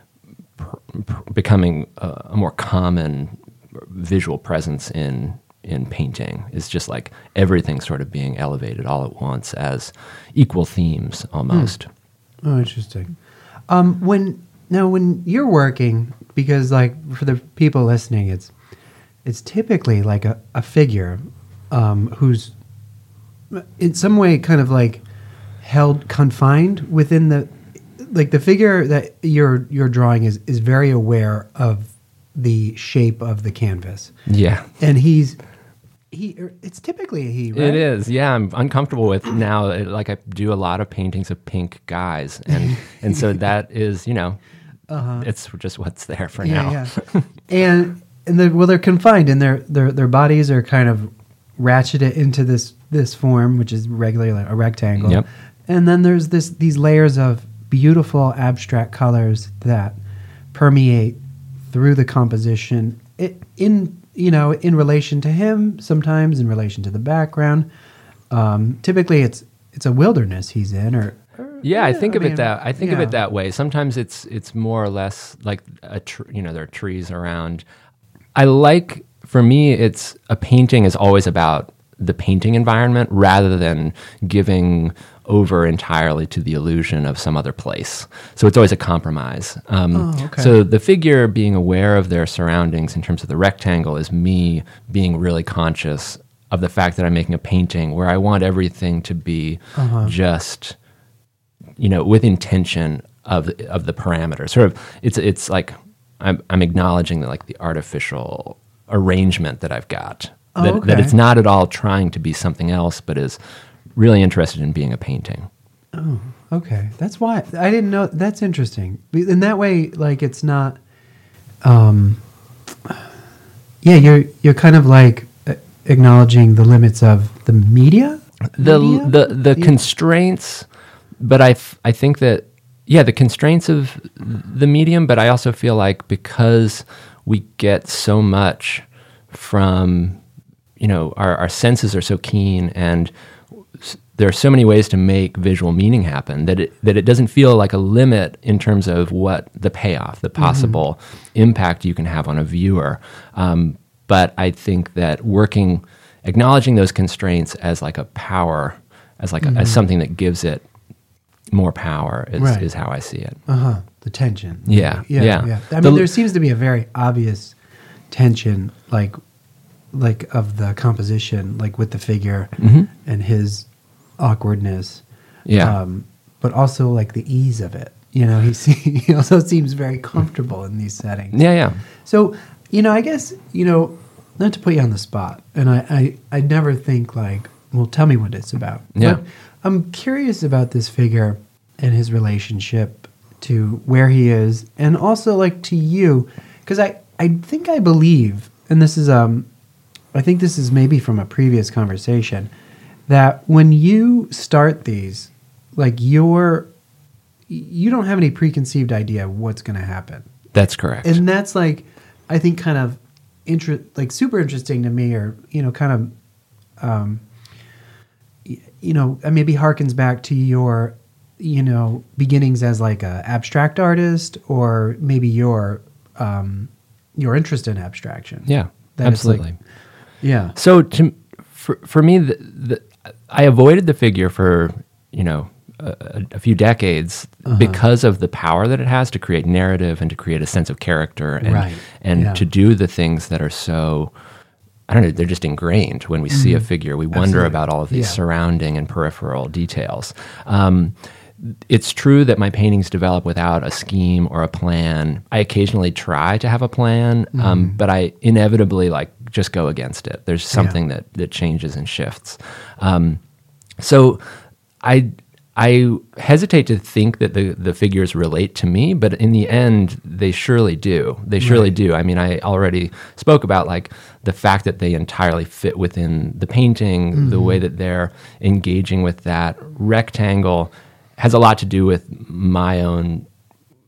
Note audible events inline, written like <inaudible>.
becoming a, a more common visual presence in in painting is just like everything sort of being elevated all at once as equal themes almost. Oh, interesting. Um, when now when you're working, because like for the people listening, it's it's typically like a, a figure um, who's in some way kind of like held confined within the like the figure that you're you're drawing is is very aware of the shape of the canvas, Yeah. and he's he. It's typically a he. Right? It is, yeah. I'm uncomfortable with now. Like I do a lot of paintings of pink guys, and <laughs> and so that is, you know, it's just what's there for now. Uh-huh. Yeah, yeah. <laughs> and and they're, well, they're confined, and their their their bodies are kind of ratcheted into this this form, which is regularly like a rectangle. Yep. And then there's this these layers of beautiful abstract colors that permeate through the composition. It, in you know in relation to him, sometimes in relation to the background. Um, typically, it's it's a wilderness he's in, or, or- Yeah, I think of mean, it that I think of it that way. Sometimes it's it's more or less like a tr- you know there are trees around. I like for me it's a painting is always about the painting environment rather than giving over entirely to the illusion of some other place. So it's always a compromise. Um, Oh, okay. So the figure being aware of their surroundings in terms of the rectangle is me being really conscious of the fact that I'm making a painting where I want everything to be Uh-huh. just you know, with intention of of the parameters. Sort of, it's it's like I'm I'm acknowledging that like the artificial arrangement that I've got. Oh, that, that it's not at all trying to be something else, but is really interested in being a painting. Oh, okay, that's why I didn't know. That's interesting. In that way, like it's not. Um, yeah, you're you're kind of like uh, acknowledging the limits of the media. the Media? the the constraints but I, f- I think that yeah the constraints of the medium but i also feel like because we get so much from you know our, our senses are so keen and there are so many ways to make visual meaning happen that it that it doesn't feel like a limit in terms of what the payoff the possible impact you can have on a viewer um, but i think that working acknowledging those constraints as like a power, as like a, as something that gives it more power is, Right. is how I see it. Uh huh. The tension. Yeah, Yeah. yeah. Yeah. I The- mean, there seems to be a very obvious tension, like, like of the composition, like with the figure Mhm. and his awkwardness. Yeah. Um, but also like the ease of it. You know, he <laughs> se- he also seems very comfortable in these settings. Yeah, yeah. So, you know, I guess, you know, not to put you on the spot, and I, I, I never think like, well, tell me what it's about. Yeah. But I'm curious about this figure and his relationship to where he is, and also like to you, because I, I think I believe, and this is um, I think this is maybe from a previous conversation, that when you start these, like you're, you don't have any preconceived idea of what's going to happen That's correct. and that's like i think kind of inter- like super interesting to me or you know kind of um you know uh, maybe harkens back to your you know beginnings as like a abstract artist or maybe your um your interest in abstraction yeah, That it's like- absolutely. yeah So to, for for me, the, the, I avoided the figure for you know a, a few decades Uh-huh. because of the power that it has to create narrative and to create a sense of character and Right. and Yeah. to do the things that are so. I don't know. They're just ingrained. When we see a figure, we wonder Mm-hmm. Absolutely. about all of these Yeah. surrounding and peripheral details. Um, it's true that my paintings develop without a scheme or a plan. I occasionally try to have a plan, Mm-hmm. um, but I inevitably like just go against it. There's something that that changes and shifts. Um, so I I hesitate to think that the the figures relate to me, but in the end, they surely do. They surely do. I mean, I already spoke about like the fact that they entirely fit within the painting, the way that they're engaging with that rectangle has a lot to do with my own